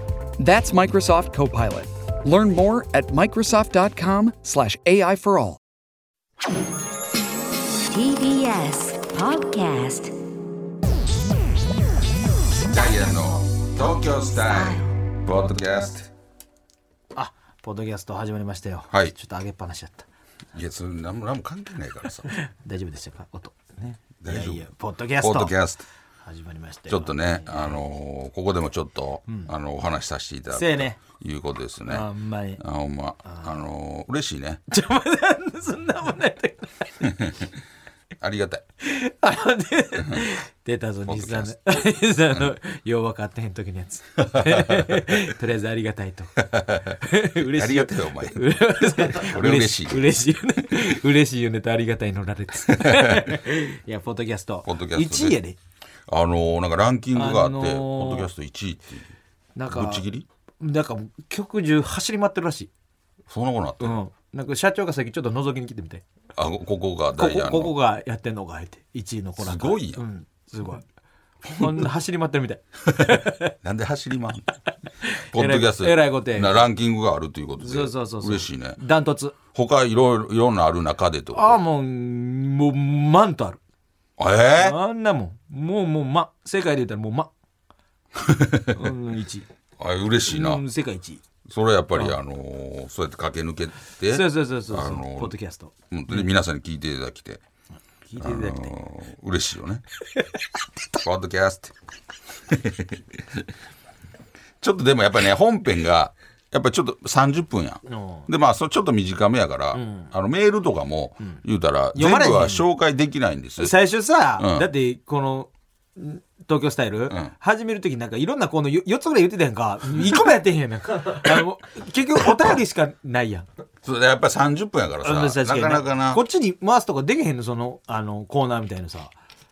That's Microsoft Copilot. Learn more at Microsoft.com/slash AI for all. TBS Podcast ダイアンの東京スタイルポッドキャスあポッドキャスト始まりましたよ、はいちょっと上げっぱなしだったトいやそれ何も何も関係ない からさ大丈夫でしたか音ね大丈夫いやいやポッドキャスポトッドキャスト始まりましたよちょっとねあのーここでもちょっと、あのお話しさせていただくせやねということですねあんまり あほんまあのー嬉しいねそんなもんないけどありがたい あのね出たぞポッ日ドキャ産スの日産のよう分かってへん時のやつ とりあえずありがたい と嬉しいありがたいお 前俺嬉しい嬉しいよね嬉しいよねとありがたいのられて いやポッドキャストポッドキャスト1位やであのーなんかランキングがあって、あのーポッドキャスト1位っていうなんかぶっちぎりなんか曲中走り回ってるらしいそんなことなって、うん、なんか社長が最近ちょっと覗きに来てみてあこここがこダイこヤのここがやってんのがえて1位の子なんかすごいやんうん、すごいこんな走り回ってるみたいなんで走 りまんのポッドキャストえらいことやなランキングがあるということでそうそうそうそう嬉しいねダントツ他いろいろいろんなある中でってことああもうもうマンとあるえー、あんなもんもうもうマン世界で言ったらもうマ ン、うん、1あ嬉しい位、な、うん、世界1位それはやっぱりあのーそうやって駆け抜けてそうそうそうそう、あのーポッドキャストうんで皆さんに聞いていただきて、聞いていただきうたいん嬉しい よねポッドキャスト ちょっとでもやっぱりね本編がやっぱりちょっと30分やんうでまあそれちょっと短めやから、あのメールとかも言うたら、全読まれへん部は紹介できないんですよ最初さ、うんだってこのん東京スタイル、ん始める時なんかいろんなこのよ4つぐらい言ってたやんか1個もやってへんやんな んかあの結局お便りしかないやんそれやっぱり30分やかあのらさ確なにかなかなこっちに回すとかできへんのそのあのコーナーみたいなさ